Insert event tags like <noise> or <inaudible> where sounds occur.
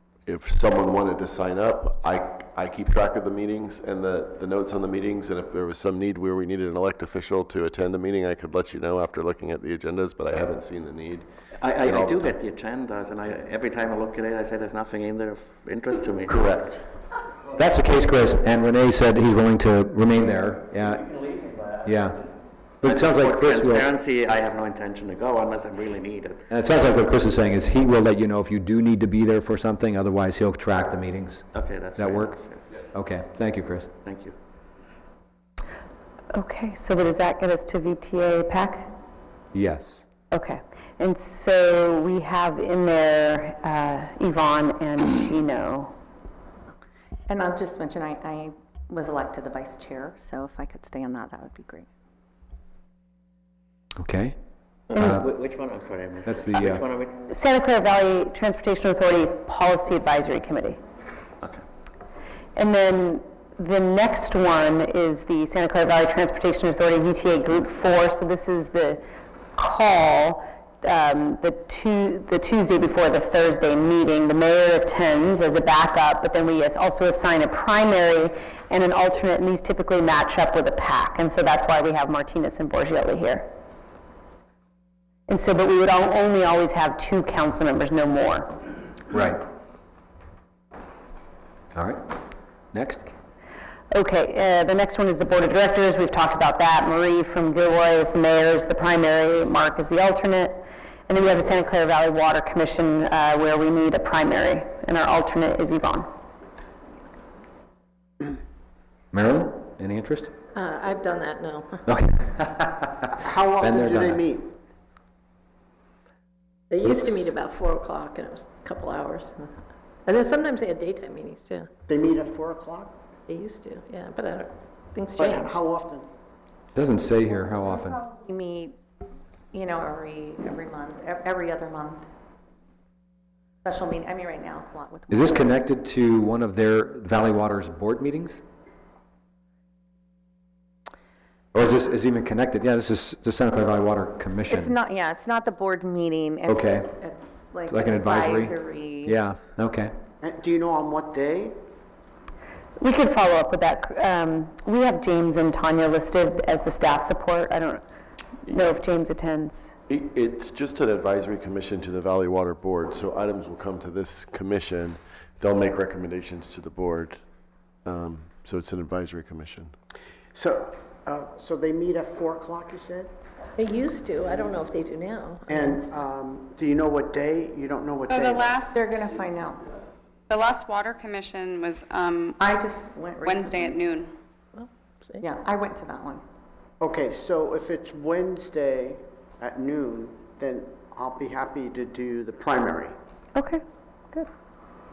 if someone wanted to sign up, I, I keep track of the meetings and the, the notes on the meetings, and if there was some need where we needed an elect official to attend a meeting, I could let you know after looking at the agendas, but I haven't seen the need. I, And I, I all do the get the agendas, and I, every time I look at it, I say there's nothing in there of interest to me. Correct. That's the case, Chris, and Renee said he's willing to remain there, yeah. Yeah. But it sounds like For Chris will, and transparency, I have no intention to go unless I'm really needed. it sounds like what Chris is saying is he will let you know if you do need to be there for something, otherwise he'll track the meetings. Okay, that's Does that fair work? enough, yeah. Okay, thank you, Chris. Thank you. Okay, so does that get us to VTA PAC? Yes. Okay, and so we have in there uh, Yvonne and Gino. And I'll just mention, I, I was elected the vice chair, so if I could stay on that, that would be great. Okay. Uh, Wh- Which one, I'm sorry, I missed Uh, That's it. the, Which uh, one are we? Santa Clara Valley Transportation Authority Policy Advisory Committee. Okay. And then the next one is the Santa Clara Valley Transportation Authority VTA Group 4. So this is the call, um, the Tu- the Tuesday before the Thursday meeting. The mayor attends as a backup, but then we as- also assign a primary and an alternate, and these typically match up with a pack. And so that's why we have Martinez and Borgioli here. And so, but we would al- only always have two council members, no more. Right. All right. Next. Okay, uh, the next one is the Board of Directors, we've talked about that. Marie from Gilroy is the mayor, is the primary, Mark is the alternate. And then we have the Santa Clara Valley Water Commission, uh, where we need a primary, and our alternate is Yvonne. Marilyn, any interest? Uh, I've done that, no. <laughs> Okay. How often there, do they done that. meet? They used to meet about four o'clock and it was a couple hours. <laughs> And then sometimes they had daytime meetings too. They meet at four o'clock? They used to, yeah, but I don't, things But change. How often? Doesn't say here how often. We meet, you know, every, every month, e- every other month. Special meeting, I mean, right now, it's a lot with. Is this connected to one of their Valley Waters board meetings? Or is this, is even connected? Yeah, this is the Santa Clara Valley Water Commission. It's not, yeah, it's not the board meeting. it's- Okay. It's like. It's like an advisory? advisory. Yeah, okay. Uh, Do you know on what day? We could follow up with that. Um, We have James and Tanya listed as the staff support. I don't know if James attends. It- It's just an advisory commission to the Valley Water Board, so items will come to this commission. They'll make recommendations to the board. Um, So it's an advisory commission. So, uh, so they meet at four o'clock, you said? They used to, I don't know if they do now. And um, do you know what day? You don't know what So day? the last, They're going to find out. the last water commission was um, I just went. recently. Wednesday at noon. Well, see. Yeah, I went to that one. Okay, so if it's Wednesday at noon, then I'll be happy to do the primary. Okay, good.